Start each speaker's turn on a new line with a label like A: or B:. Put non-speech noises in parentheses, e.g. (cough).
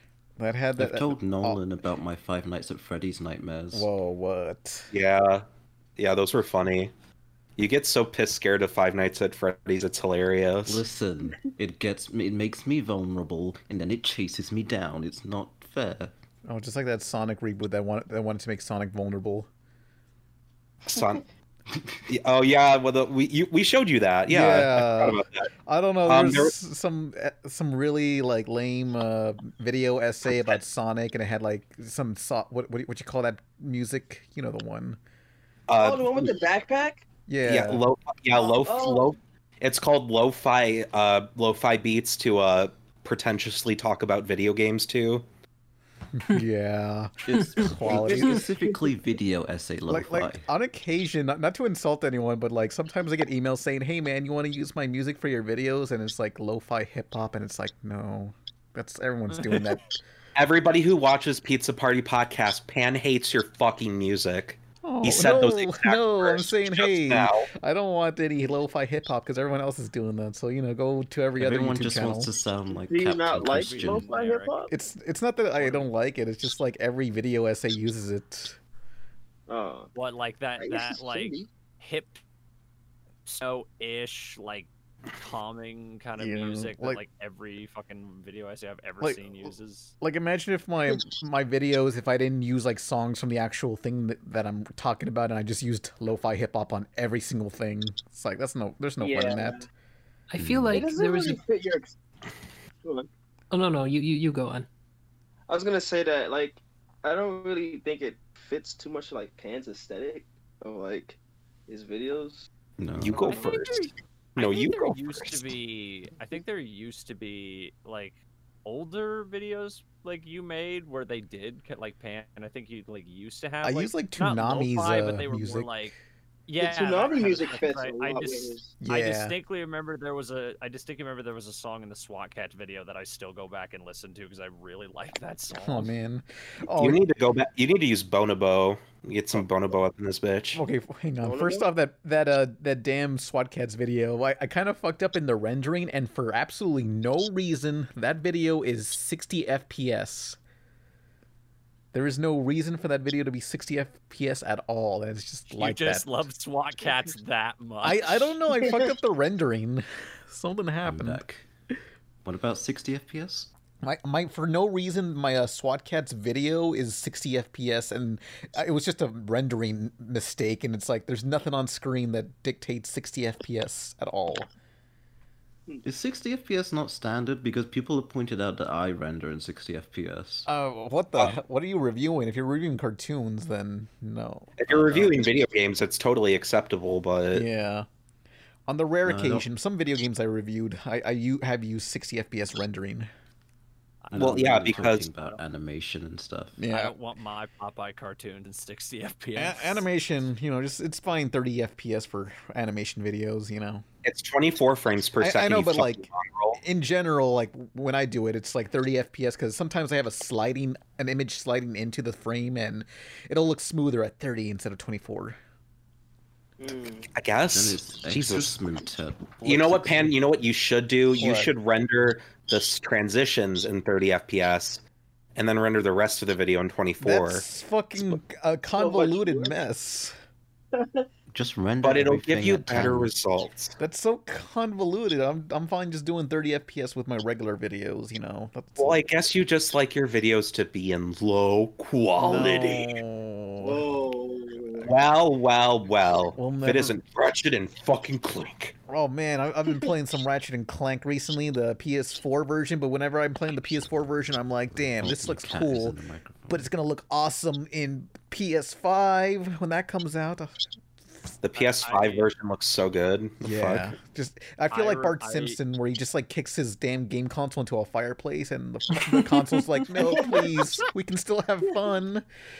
A: That had that.
B: I've told Nolan about my Five Nights at Freddy's nightmares.
A: Whoa, what?
C: Yeah, yeah, those were funny. You get so piss scared of Five Nights at Freddy's, it's hilarious.
B: Listen, it gets me, it makes me vulnerable, and then it chases me down. It's not fair.
A: Oh, just like that Sonic reboot that wanted that wanted to make Sonic vulnerable.
C: Son- Yeah, Oh yeah, well the, we you, we showed you that. Yeah, I
A: Yeah.
C: forgot about that.
A: I don't know.
C: Um,
A: There's
C: there-
A: some eh, some really like lame uh, video essay
C: (laughs)
A: about Sonic, and it had like some so- what what what you call that music? You know the one.
C: Uh,
D: oh, the one with the backpack.
A: Yeah.
C: yeah, lo, yeah, lo,
D: Oh.
C: lo, it's called lo-fi, uh, lo-fi beats to uh pretentiously talk about video games too.
A: (laughs) yeah.
B: It's
A: Quality.
B: specifically video essay lo-fi.
A: Like like on occasion, not, not to insult anyone, but like sometimes I get emails saying, "Hey man, you want to use my music for your videos?" And it's like lo-fi hip hop, and it's like no. That's everyone's doing
C: (laughs)
A: that.
C: Everybody who watches Pizza Party podcast, Pan hates your fucking music.
A: Oh,
C: He said those
A: no,
C: exact
A: no, I'm
C: words
A: saying,
C: just
A: hey,
C: now.
E: Oh.
A: I don't want any lo-fi hip hop because everyone else is doing that. So you know, go to every
B: Everyone
A: other YouTube
B: just
A: channel.
B: wants to sound like
D: Do you
B: Captain
D: not like
B: Christian.
D: lo-fi hip hop?
A: It's it's not that I don't like it. It's just like every video essay uses it.
D: Oh,
F: What like that
D: I guess (laughs)
F: that
D: it's
F: like
D: shady.
F: hip so ish like calming kind of
A: Yeah,
F: music that
A: like-
F: like every fucking video I see I've ever
A: Like,
F: seen uses.
A: Like imagine if my my videos, if I didn't use like songs from the actual thing that, that I'm talking about, and I just used lo-fi hip hop on every single thing. It's like that's no, there's no fun in
D: Yeah.
A: that.
G: I feel
D: it
G: like
D: doesn't
G: there was.
D: really
G: A,
D: fit your. ex- Hold on.
G: oh no, no, you you you go on.
D: I was gonna say that like I don't really think it fits too much like Pan's aesthetic of like his videos.
B: No.
C: You go
F: I think there-
C: first.
F: I
C: No,
F: think
C: you
F: there
C: go
F: used
C: first.
F: to be I think there used to be like older videos like you made where they did ca- like pan and I think you like used to have
A: I
F: like,
A: use like
F: not
A: Toonami's
F: lo-fi,
A: uh,
F: but they were
A: music.
F: more like yeah
D: the
F: that kind
D: tsunami
F: of
D: music
F: stuff,
D: fits
F: right?
D: a
F: I
D: lot with
F: just-
D: his.
A: yeah,
F: I distinctly remember there was a I distinctly remember there was a song in the SWAT Cat video that I still go back and listen to because I really like that song.
A: (laughs) oh man. Oh,
C: You need to go back. You need to use Bonobo. Get some Bonobo up in this bitch.
A: Okay, (laughs) f- hang on.
D: Wanna
A: First
D: go?
A: off, that that uh that damn SWAT cats video, I, I kind of fucked up in the rendering, and for absolutely no reason, that video is 60 FPS. There is no reason for that video to be 60 FPS at all. and It's just
F: you
A: like
F: just
A: that.
F: love SWAT Cats that much.
A: I I don't know. I fucked up the rendering. (laughs) Something
B: I'm
A: happened.
B: back. What about 60 FPS?
A: My my for no reason my uh, SWAT cats video is 60 FPS, and uh, it was just a rendering mistake. And it's like there's nothing on screen that dictates 60 FPS at all.
B: Is 60 FPS not standard? Because people have pointed out that I render in 60 FPS.
A: Oh, what the? he- what are you reviewing? If you're reviewing cartoons, then no.
C: If you're reviewing video games, it's totally acceptable, but
A: Yeah. On the rare
B: No, I don't-
A: occasion, some video games I reviewed, I, I u- have used 60 FPS rendering.
B: I
C: well,
B: don't
C: yeah,
B: know, talking
C: because-
B: about animation and stuff.
F: I don't want my Popeye cartoon in 60 FPS.
A: A- animation, you know, just it's fine 30 FPS for animation videos, you know.
C: it's 24 frames per
A: I- I
C: second.
A: know,
C: you
A: but,
C: fucking
A: like,
C: mongrel.
A: In general, like when I do it, it's like 30 FPS because sometimes I have a sliding, an image sliding into the frame, and it'll look smoother at 30 instead of 24.
D: Mm.
C: I
B: Then
C: guess.
B: it's extra
C: Jesus.
B: smooth to-
C: You know what, Pan? You know what you should do? You
A: What?
C: should render the s- transitions in 30 FPS, and then render the rest of the video in 24.
A: That's fucking a
D: much
A: convoluted
D: work.
A: mess.
B: Just render.
C: But it'll give
B: everything
C: you
B: at
C: better
B: 10.
C: results.
A: That's so convoluted. I'm I'm fine just doing 30 FPS with my regular videos, you know. That's
C: Well, I guess you just like your videos to be in low quality.
A: No.
D: Whoa.
C: Well, well, well.
A: We'll
C: If it
A: never-
C: isn't Ratchet and fucking Clink.
A: Oh man, I, I've
C: (laughs)
A: been playing some Ratchet and Clank recently, the PS4 version. But whenever I'm playing the PS4 version, I'm like, damn, this
B: My
A: looks
B: cat is
A: cool.
B: in the microphone.
A: But it's gonna look awesome in PS5 when that comes out. Ugh,
C: The PS5
F: I-
C: version looks so good. The
A: Yeah,
C: fuck?
A: just I feel
F: I
A: like
F: re-
A: Bart
F: I-
A: Simpson, where he just like kicks his damn game console into a fireplace, and
C: (laughs)
A: the, the console's like, no, please, we can still have fun.